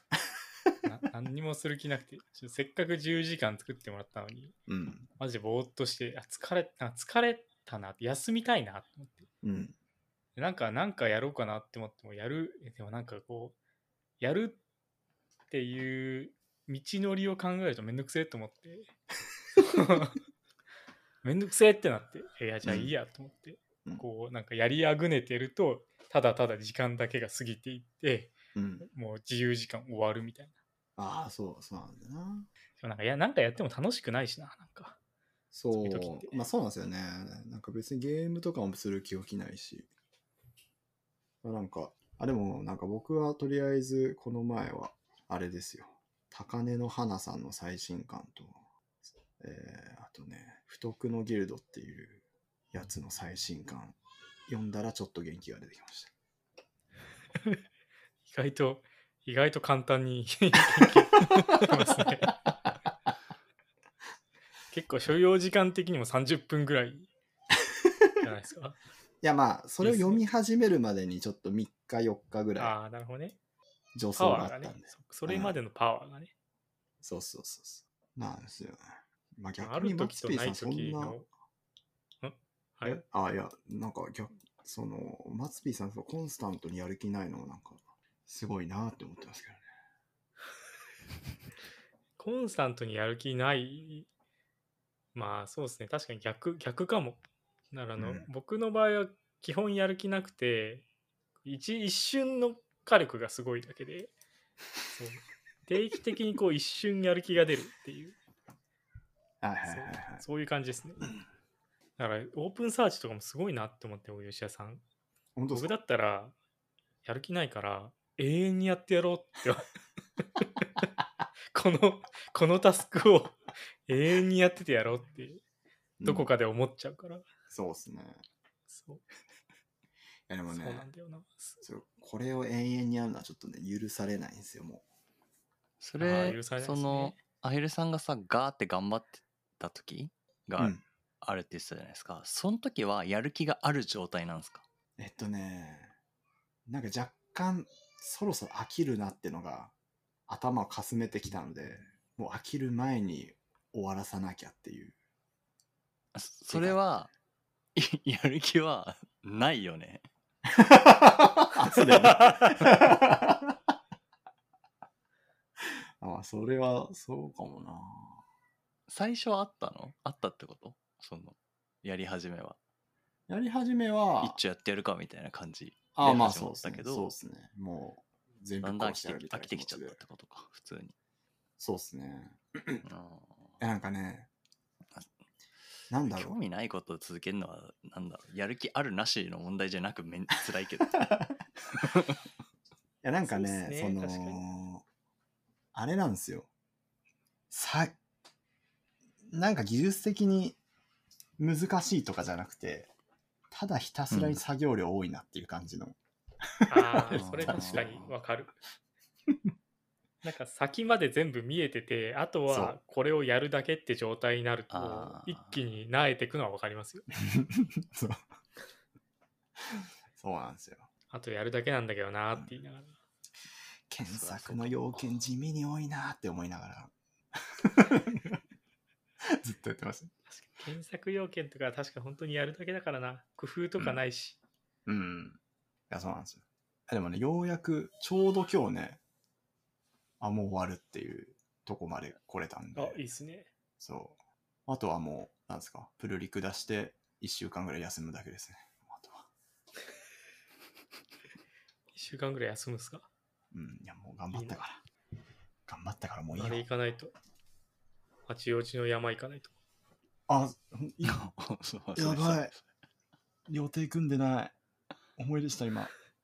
な何にもする気なくて、ちょせっかく10時間作ってもらったのに、うん。マジでぼーっとして、あ疲れあ疲れたなって、休みたいなと思って。うん。でなんか、なんかやろうかなって思っても、やる、えでもなんかこう、やるっていう道のりを考えるとめんどくせえと思って。 めんどくせえってなって、えいや、じゃあいいやと思って、うんこう、なんかやりあぐねてると、ただただ時間だけが過ぎていって、うん。もう自由時間終わるみたいな。ああ、そう、そうなんだよな。でもなんか、いや、なんかやっても楽しくないしな、なんか。そそういう時ってう。まあそうなんですよね。なんか別にゲームとかもする気起きないし。まあなんか、あ、でもなんか僕はとりあえずこの前は、あれですよ。高根の花さんの最新刊と、えー、あとね、不徳のギルドっていうやつの最新刊読んだらちょっと元気が出てきました。意外と、意外と簡単に 研究してますね。結構所要時間的にも30分ぐらいじゃないですか。いやまあ、それを読み始めるまでにちょっと3日4日ぐらああ、なるほどね。い助走パがあワっーたがんでね。そそれまでのパワーがね。そうそうそうそう。なんですよね。まああ逆にるマ時ツとピーなさいんそん時な。の。んはえい。あ、いや、なんか逆、その、マツピーさんそのコンスタントにやる気ないのもなんか、すごいなって思ってますけどね。コンスタントにやる気ない。まあそうですね。確かに逆、逆かも。ならあの、うん僕の場合は基本やる気なくて、一一瞬の火力がすごいだけで、 そう定期的にこう一瞬やる気が出るっていう、はいはいそはういはい。そういう感じですね。だからオープンサーチとかもすごいなって思って、僕吉田さん。本当です僕かだったら、やる気ないから、永遠にやってやろうって。 この、このタスクを永遠にやっててやろうって、どこ、うんかで思っちゃうから。そうですね。いそうやでもそうなねん、だよな。そうこれを永遠にやるのはちょっとね、許されないんですよ、もそあれ、ー許されないですそねの、アヒルさんがさ、ガーって頑張ってた時う。がうんあるって言ってたじゃないですか。その時はやる気がある状態なんですかえっとね、なんか若干、そろそろ飽きるなってのが、頭をかすめてきたので、もう飽きる前に終わらさなきゃっていう。そそれは、い やる気はないよね。そうだよね あ、それは、そうかもな。最初はあったのあったってことその、やり始めは。やり始めは、一応やってやるかみたいな感じ。あでまあ始そまうっですたねけ。どそうですね。もう、全部だんだこん飽うきしててやるきみた飽いなき気て持きちゃちっでたっ。てことか、普通に。そうですね。いあやなんかね、なんだーろ興う。味ないことを続けるのは、なんだろう、やる気あるなしの問題じゃなく、めん辛い けど。いや、なんかそうっねす、ねそ確かの、あれなんですよ。さ、なんか技術的に難しいとかじゃなくて、ただひたすらに作業量多いなっていう感じの。あ あ、それ確かにわかる。なんか先まで全部見えてて、あとそはうこれをやるだけって状態になるとあ、ー一気に慣れてくのはわかりますよ。そう。そうなんですよ。あとやるだけなんだけどなーって言いながら。検索の要件地味に多いなって思いながら。ずっとやってまし確た。かに検索要件とか確か本当にやるだけだからな工夫とかないし、うん。いや、そうなんですよ。でもね、ようやく、ちょうど今日ね、あ、もう終わるっていうとこまで来れたんあいで、いっすねそう。あとはもう、なんですか、プルリク出して、1週間ぐらい休むだけですね。あとは。週間ぐらい休むんすかうん、いや、もう頑張ったから。頑張ったからもういいあれよ行。かないと。八王子の山行かないと。 あ、ほんいいそうやそうばい予定組んでない。思い出した、今。